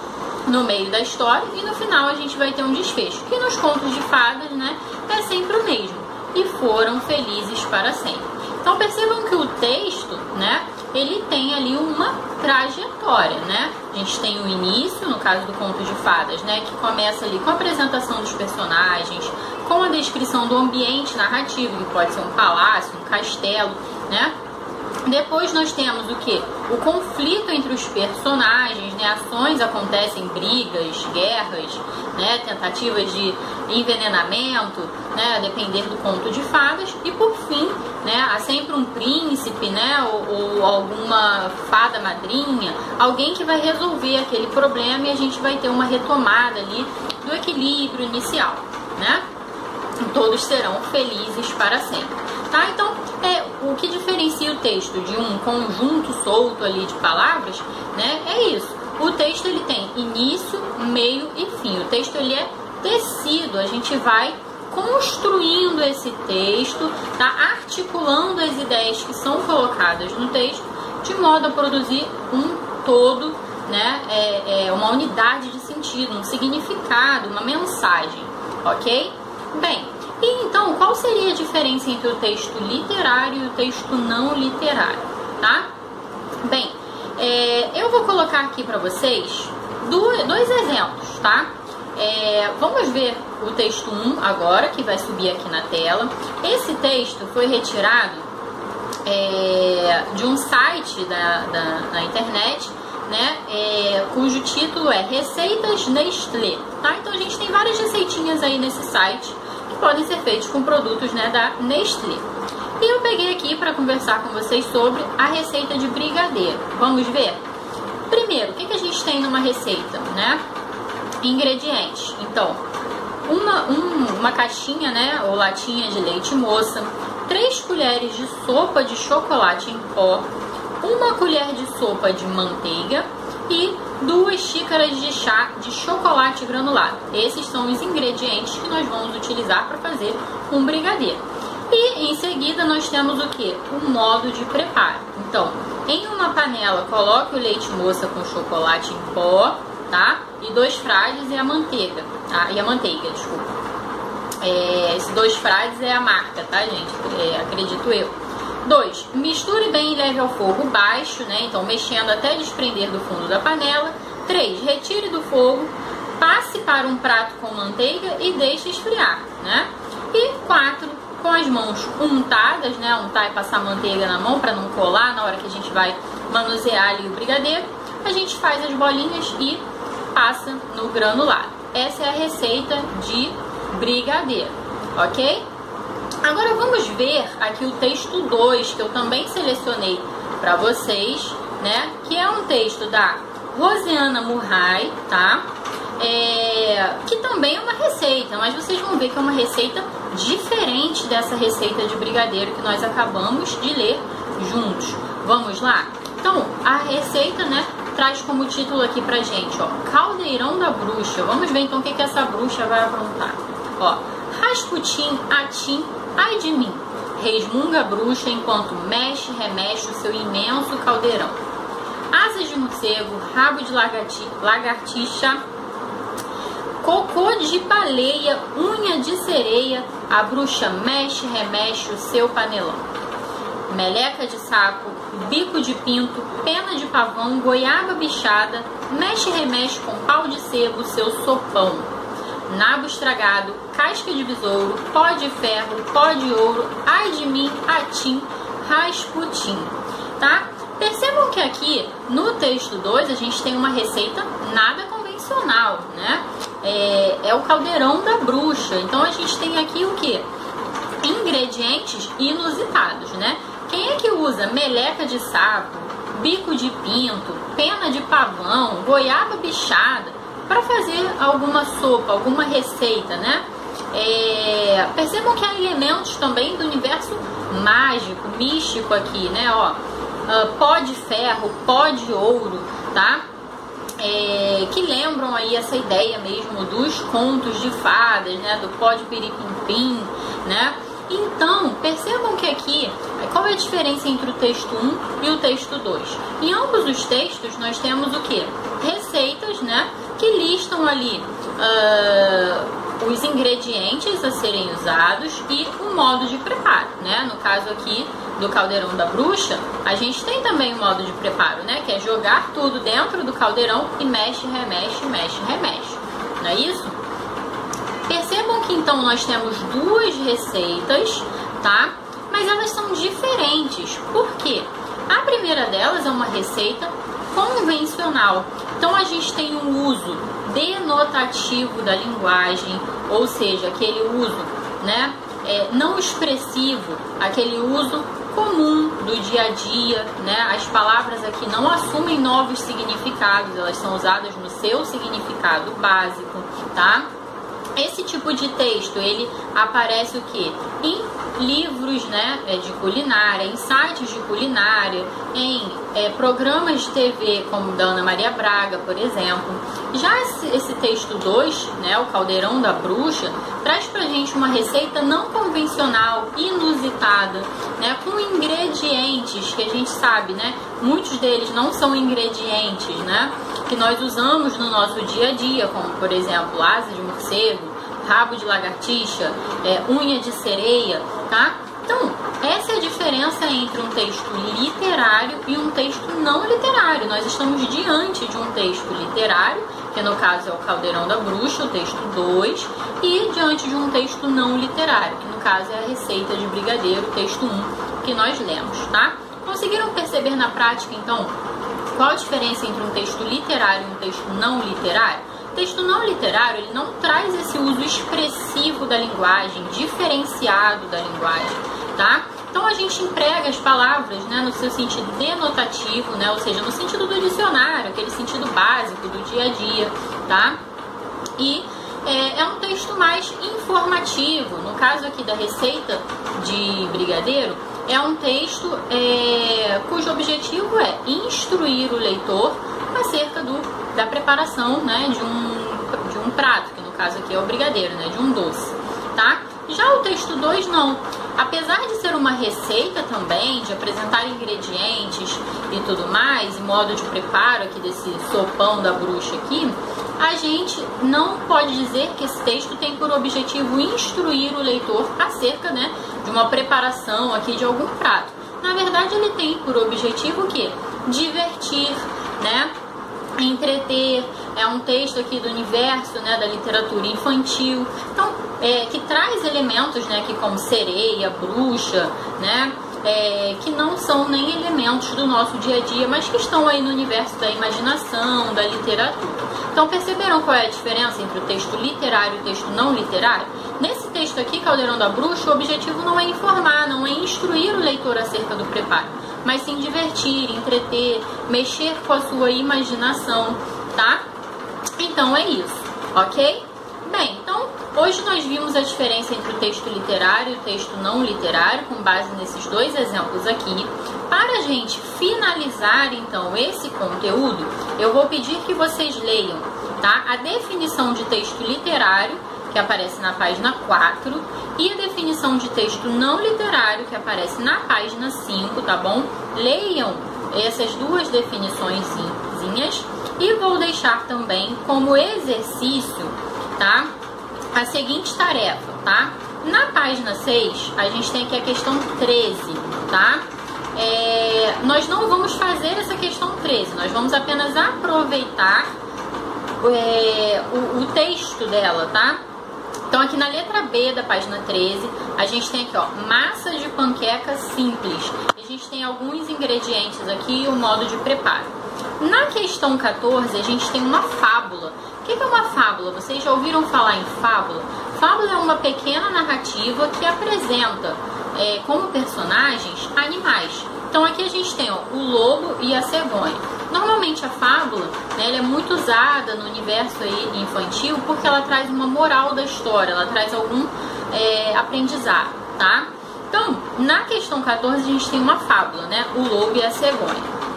no meio da história e no final a gente vai ter um desfecho, que nos contos de fadas, né, é sempre o mesmo. E foram felizes para sempre. Então percebam que o texto, né, ele tem ali uma trajetória, né? A gente tem o início, no caso do conto de fadas, né, que começa ali com a apresentação dos personagens, com a descrição do ambiente narrativo, que pode ser um palácio, um castelo, né? Depois nós temos o que? O conflito entre os personagens, né? Ações acontecem, brigas, guerras, né? Tentativas de envenenamento, né? Depender do conto de fadas. E por fim, né? Há sempre um príncipe, né? Ou, ou alguma fada madrinha, alguém que vai resolver aquele problema e a gente vai ter uma retomada ali do equilíbrio inicial, né? Todos serão felizes para sempre. Tá? Então, é, o que diferencia o texto de um conjunto solto ali de palavras, né, é isso. O texto ele tem início, meio e fim. O texto ele é tecido, a gente vai construindo esse texto, tá? articulando as ideias que são colocadas no texto, de modo a produzir um todo, né? é, é uma unidade de sentido, um significado, uma mensagem, ok? Bem, e então, qual seria a diferença entre o texto literário e o texto não literário, tá? Bem, é, eu vou colocar aqui para vocês dois, dois exemplos, tá? É, vamos ver o texto 1 agora, que vai subir aqui na tela. Esse texto foi retirado é, de um site da, da, da internet, né, é, cujo título é Receitas Nestlé, tá? Então a gente tem várias receitinhas aí nesse site, que podem ser feitos com produtos né, da Nestlé. E eu peguei aqui para conversar com vocês sobre a receita de brigadeiro. Vamos ver? Primeiro, o que, que a gente tem numa receita, né? Ingredientes. Então, uma, um, uma caixinha, né, ou latinha de leite moça, 3 colheres de sopa de chocolate em pó, uma colher de sopa de manteiga e duas xícaras de chá de chocolate granulado. Esses são os ingredientes que nós vamos utilizar para fazer um brigadeiro. E em seguida nós temos o que? O modo de preparo. Então, em uma panela, coloque o leite moça com chocolate em pó, tá? E dois frades e a manteiga, tá? E a manteiga, desculpa. É, esses dois frades é a marca, tá, gente? É, acredito eu. 2. Misture bem e leve ao fogo baixo, né? Então, mexendo até desprender do fundo da panela. 3. Retire do fogo, passe para um prato com manteiga e deixe esfriar, né? E 4. Com as mãos untadas, né? Untar e passar manteiga na mão para não colar na hora que a gente vai manusear ali o brigadeiro. A gente faz as bolinhas e passa no granulado. Essa é a receita de brigadeiro, ok? Agora vamos ver aqui o texto 2, que eu também selecionei para vocês, né? Que é um texto da Rosiana Murray, tá? É, que também é uma receita, mas vocês vão ver que é uma receita diferente dessa receita de brigadeiro que nós acabamos de ler juntos. Vamos lá? Então, a receita, né, traz como título aqui pra gente, ó, Caldeirão da Bruxa. Vamos ver então o que, que essa bruxa vai aprontar. Ó, Rasputin, Atim, ai de mim, resmunga a bruxa enquanto mexe, remexe o seu imenso caldeirão. Asas de morcego, rabo de lagartixa, cocô de baleia, unha de sereia, a bruxa mexe, remexe o seu panelão. Meleca de sapo, bico de pinto, pena de pavão, goiaba bichada, mexe, remexe com pau de sebo, seu sopão nabo estragado, casca de besouro, pó de ferro, pó de ouro, ai de mim, atim, rasputim, tá? Percebam que aqui no texto 2 a gente tem uma receita nada convencional, né? É, é o caldeirão da bruxa. Então a gente tem aqui o que? Ingredientes inusitados, né? Quem é que usa meleca de sapo, bico de pinto, pena de pavão, goiaba bichada? para fazer alguma sopa, alguma receita, né? É, percebam que há elementos também do universo mágico, místico aqui, né? Ó, uh, pó de ferro, pó de ouro, tá? É, que lembram aí essa ideia mesmo dos contos de fadas, né? Do pó de piripimpim, né? Então, percebam que aqui, qual é a diferença entre o texto 1 e o texto 2? Em ambos os textos, nós temos o que? Receitas, né? que listam ali uh, os ingredientes a serem usados e o modo de preparo, né? No caso aqui do caldeirão da bruxa, a gente tem também o modo de preparo, né? Que é jogar tudo dentro do caldeirão e mexe, remexe, mexe, remexe. Não é isso? Percebam que então nós temos duas receitas, tá? Mas elas são diferentes. Por quê? A primeira delas é uma receita convencional. Então a gente tem um uso denotativo da linguagem, ou seja, aquele uso né, é, não expressivo, aquele uso comum do dia a dia, né? As palavras aqui não assumem novos significados, elas são usadas no seu significado básico, tá? Esse tipo de texto, ele aparece o que? Em livros né, é, de culinária, em sites de culinária, em é, programas de TV como da Ana Maria Braga, por exemplo. Já esse, esse texto 2, né, o Caldeirão da Bruxa, traz pra gente uma receita não convencional, inusitada, né, com ingredientes que a gente sabe, né, muitos deles não são ingredientes, né, que nós usamos no nosso dia a dia, como por exemplo asa de morcego, rabo de lagartixa, é, unha de sereia, tá? Então, essa é a diferença entre um texto literário e um texto não literário. Nós estamos diante de um texto literário, que no caso é o Caldeirão da Bruxa, o texto 2, e diante de um texto não literário, que no caso é a Receita de Brigadeiro, texto 1, que nós lemos, tá? Conseguiram perceber na prática, então, qual a diferença entre um texto literário e um texto não literário? Texto não literário, ele não traz esse uso expressivo da linguagem, diferenciado da linguagem, tá? Então a gente emprega as palavras né, no seu sentido denotativo, né, ou seja, no sentido do dicionário, aquele sentido básico do dia a dia, tá? E é, é, um texto mais informativo. No caso aqui da receita de brigadeiro, é um texto é, cujo objetivo é instruir o leitor acerca do, da preparação né, de, um, de um prato, que no caso aqui é o brigadeiro, né, de um doce, tá? Já o texto 2 não. Apesar de ser uma receita também, de apresentar ingredientes e tudo mais, e modo de preparo aqui desse sopão da bruxa aqui, a gente não pode dizer que esse texto tem por objetivo instruir o leitor acerca né, de uma preparação aqui de algum prato. Na verdade, ele tem por objetivo o quê? Divertir, né? entreter, é um texto aqui do universo né, da literatura infantil, então, é, que traz elementos né, aqui como sereia, bruxa, né, é, que não são nem elementos do nosso dia a dia, mas que estão aí no universo da imaginação, da literatura. Então perceberam qual é a diferença entre o texto literário e o texto não literário? Nesse texto aqui, Caldeirão da Bruxa, o objetivo não é informar, não é instruir o leitor acerca do preparo, mas sim divertir, entreter, mexer com a sua imaginação, tá? Então é isso, ok? Hoje nós vimos a diferença entre o texto literário e o texto não literário, com base nesses dois exemplos aqui. Para a gente finalizar então esse conteúdo, eu vou pedir que vocês leiam tá? a definição de texto literário, que aparece na página 4, e a definição de texto não literário, que aparece na página 5, tá bom? Leiam essas duas definições e vou deixar também como exercício tá? A seguinte tarefa, tá? Na página 6, a gente tem aqui a questão 13, tá? É, nós não vamos fazer essa questão 13, nós vamos apenas aproveitar é, o, o texto dela, tá? Então, aqui na letra B da página 13, a gente tem aqui, ó, massa de panqueca simples. A gente tem alguns ingredientes aqui e o modo de preparo. Na questão 14, a gente tem uma fábula o que é uma fábula? Vocês já ouviram falar em fábula? Fábula é uma pequena narrativa que apresenta é, como personagens animais. Então aqui a gente tem ó, o lobo e a cegonha. Normalmente a fábula né, é muito usada no universo infantil porque ela traz uma moral da história, ela traz algum é, aprendizado, tá? Então, na questão 14 a gente tem uma fábula, né? O lobo e a cegonha,